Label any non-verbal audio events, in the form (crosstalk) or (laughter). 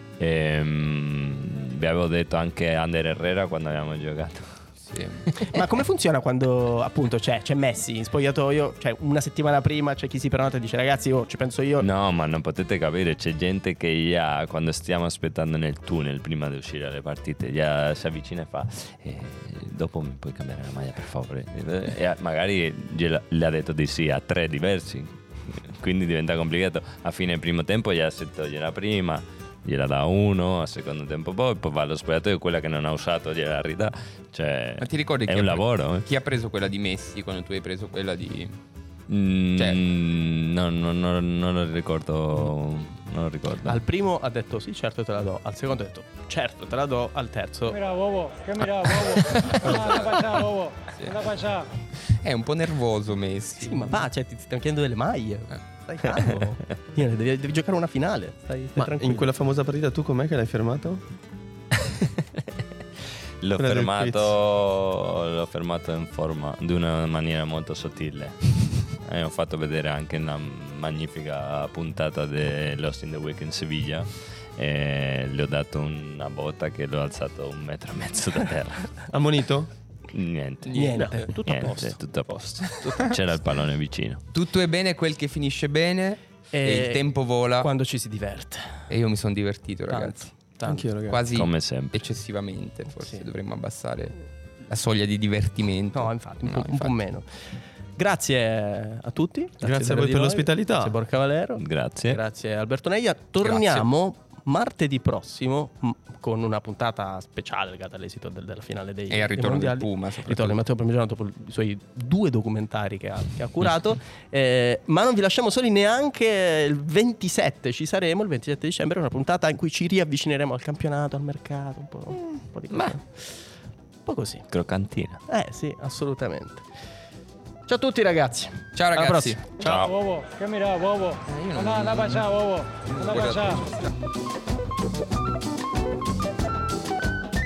Ehm, vi avevo detto anche Ander Herrera quando abbiamo giocato sì. Ma come funziona quando appunto c'è, c'è Messi in spogliatoio? Cioè, una settimana prima c'è chi si prenota e dice ragazzi, oh, ci penso io. no ma non potete capire c'è gente che già quando stiamo aspettando nel tunnel prima di uscire alle partite già si avvicina e fa "Eh, dopo mi puoi cambiare la maglia per favore e eh, magari gliela- le ha detto di sì a tre diversi (laughs) quindi diventa complicato. A fine primo tempo gliela si toglie la prima, gliela dà uno, a secondo tempo poi, poi va allo spogliatoio quella che non ha usato gliela ridà. Cioè, Ma ti ricordi è chi un ha pre- lavoro. eh. Chi ha preso quella di Messi quando tu hai preso quella di... Mm, cioè- no, no, no, non lo ricordo. Non lo ricordo. Al primo ha detto sì, certo te la do. Al secondo ha detto certo te la do. Al terzo. Mirá, bobo, ¿qué mirá, bobo? Ah, anda para allá, bobo, anda para allá. È un po' nervoso Messi. Sì, ma va, cioè, ti stanno chiedendo delle maglie. Eh. Stai (laughs) calmo. Io, devi, devi giocare una finale. Stai, stai Ma tranquillo. in quella famosa partita tu com'è che l'hai fermato? L'ho quella del fermato. L'ho fermato in forma di una maniera molto (laughs) sottile. E ho fatto vedere anche una magnifica puntata di Lost in the Week in Siviglia. E le ho dato una botta che l'ho alzato un metro e mezzo da (laughs) terra. Ammonito? Niente. Niente, tutto a Niente, posto. tutto a posto. C'era il pallone vicino. Tutto è bene quel che finisce bene e, Eh, il tempo vola Quando ci si diverte. e io mi sono divertito ragazzi. Tanto, tanto. Anch'io, ragazzi. Quasi Come sempre. eccessivamente, forse Sì. dovremmo abbassare la soglia di divertimento. No, infatti, un, No, po', un po' infatti. meno. Grazie a tutti. Grazie, Grazie a voi di per noi. l'ospitalità. Grazie Borca Valero. Grazie. Grazie Alberto Neia. Torniamo martedì prossimo m- con una puntata speciale legata all'esito del- della finale dei, E al dei ritorno del mondiali. Puma, Ritorno di soprattutto. Matteo Parmigiano dopo i suoi due documentari che ha, che (laughs) ha curato. Eh, ma non vi lasciamo soli neanche il 27, ci saremo il 27 dicembre, una puntata in cui ci riavvicineremo al campionato, al mercato, un po', Mm, un po' di cose. Un po' così. Crocantina. Eh sì, assolutamente. Ciao a tutti ragazzi. Ciao Alla ragazzi. prossima. Mirá, bobo, ¿qué mirá, bobo? Anda, anda para allá, bobo, anda para allá.